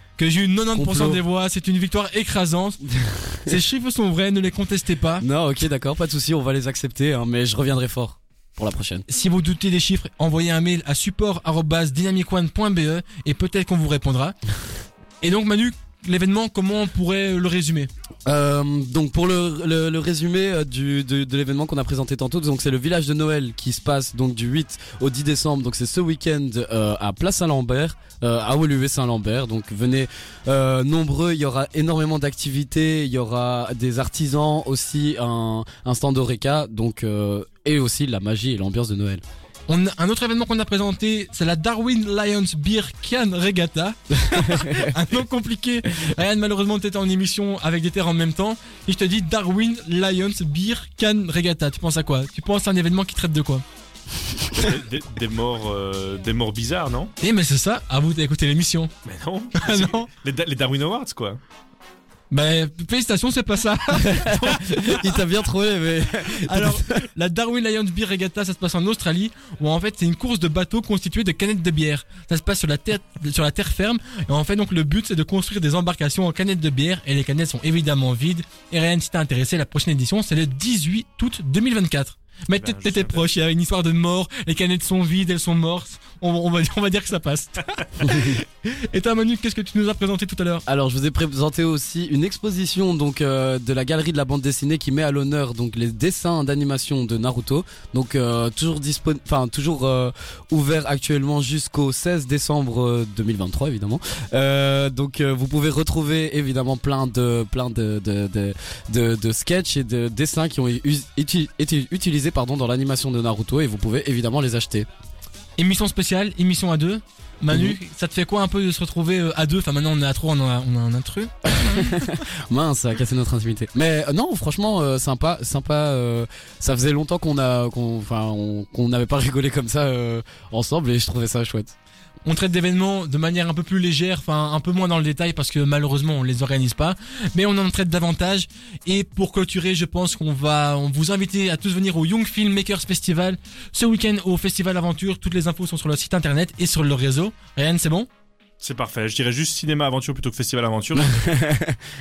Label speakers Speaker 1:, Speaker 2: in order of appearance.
Speaker 1: que j'ai eu 90%
Speaker 2: Complot.
Speaker 1: des voix. C'est une victoire écrasante. Ces chiffres sont vrais, ne les contestez pas.
Speaker 2: Non, ok, d'accord, pas de souci, on va les accepter, hein, mais je reviendrai fort pour la prochaine.
Speaker 1: Si vous doutez des chiffres, envoyez un mail à support.dynamicone.be et peut-être qu'on vous répondra. Et donc, Manu, l'événement, comment on pourrait le résumer
Speaker 2: Euh, donc pour le, le- le résumé euh, du, de, de l'événement qu'on a présenté tantôt, donc c'est le village de Noël qui se passe donc du 8 au 10 décembre, donc c'est ce week-end euh, à Place Saint-Lambert, euh, à Woluwe Saint-Lambert, donc venez euh, nombreux, il y aura énormément d'activités, il y aura des artisans aussi, un, un stand d'Oreca, donc euh, et aussi la magie et l'ambiance de Noël.
Speaker 1: On a- un autre événement qu'on a présenté, c'est la Darwin Lions Beer Can Regatta. un nom compliqué. Ryan, malheureusement, t'étais en émission avec des terres en même temps. Et je te dis Darwin Lions Beer Can Regatta. Tu penses à quoi Tu penses à un événement qui traite de quoi
Speaker 3: Des, des- des morts, euh, des morts bizarres, non
Speaker 1: Eh, mais c'est ça. À vous d'écouter l'émission.
Speaker 3: Mais non.
Speaker 1: Ah non
Speaker 3: Les, Da- les Darwin Awards, quoi.
Speaker 1: Bah, félicitations, c'est pas ça.
Speaker 2: il t'a bien trouvé, mais
Speaker 1: Alors, la Darwin Lions Beer Regatta, ça se passe en Australie, où en fait c'est une course de bateaux constituée de canettes de bière. Ça se passe sur la terre, sur la terre ferme, et en fait donc le but c'est de construire des embarcations en canettes de bière, et les canettes sont évidemment vides. Et Ryan, si t'es intéressé, la prochaine édition c'est le 18 août 2024. Mais
Speaker 3: ben, je
Speaker 1: t'étais
Speaker 3: sais pas.
Speaker 1: proche, il y a une histoire de mort, les canettes sont vides, elles sont mortes. On, on va, on va dire que ça passe. Et toi Manu, qu'est-ce que tu nous as présenté tout à l'heure
Speaker 2: Alors je vous ai présenté aussi une exposition donc euh, de la galerie de la bande dessinée qui met à l'honneur donc les dessins d'animation de Naruto. Donc euh, toujours dispon- enfin toujours euh, ouvert actuellement jusqu'au 16 décembre euh, 2023 évidemment. Euh, donc euh, vous pouvez retrouver évidemment plein de plein de de de, de, de sketchs et de dessins qui ont eu- uti- été utilisés pardon dans l'animation de Naruto et vous pouvez évidemment les acheter.
Speaker 1: Émission spéciale, émission à deux. Manu, ça te fait quoi un peu de se retrouver euh, à deux Enfin maintenant on est à trois, on a, on a un intrus.
Speaker 2: Mince, ça a cassé notre intimité. Mais euh, non, franchement, euh, sympa, sympa. euh, ça faisait longtemps qu'on a, qu'on, enfin, on- qu'on n'avait pas rigolé comme ça euh, ensemble, et je trouvais ça chouette.
Speaker 1: On traite d'événements de manière un peu plus légère, enfin un peu moins dans le détail parce que malheureusement on les organise pas, mais on en traite davantage. Et pour clôturer, je pense qu'on va on vous inviter à tous venir au Young Filmmakers Festival ce week-end au Festival Aventure. Toutes les infos sont sur leur site internet et sur leur réseau. Ryan, c'est bon
Speaker 3: C'est parfait. Je dirais juste cinéma aventure plutôt que festival aventure.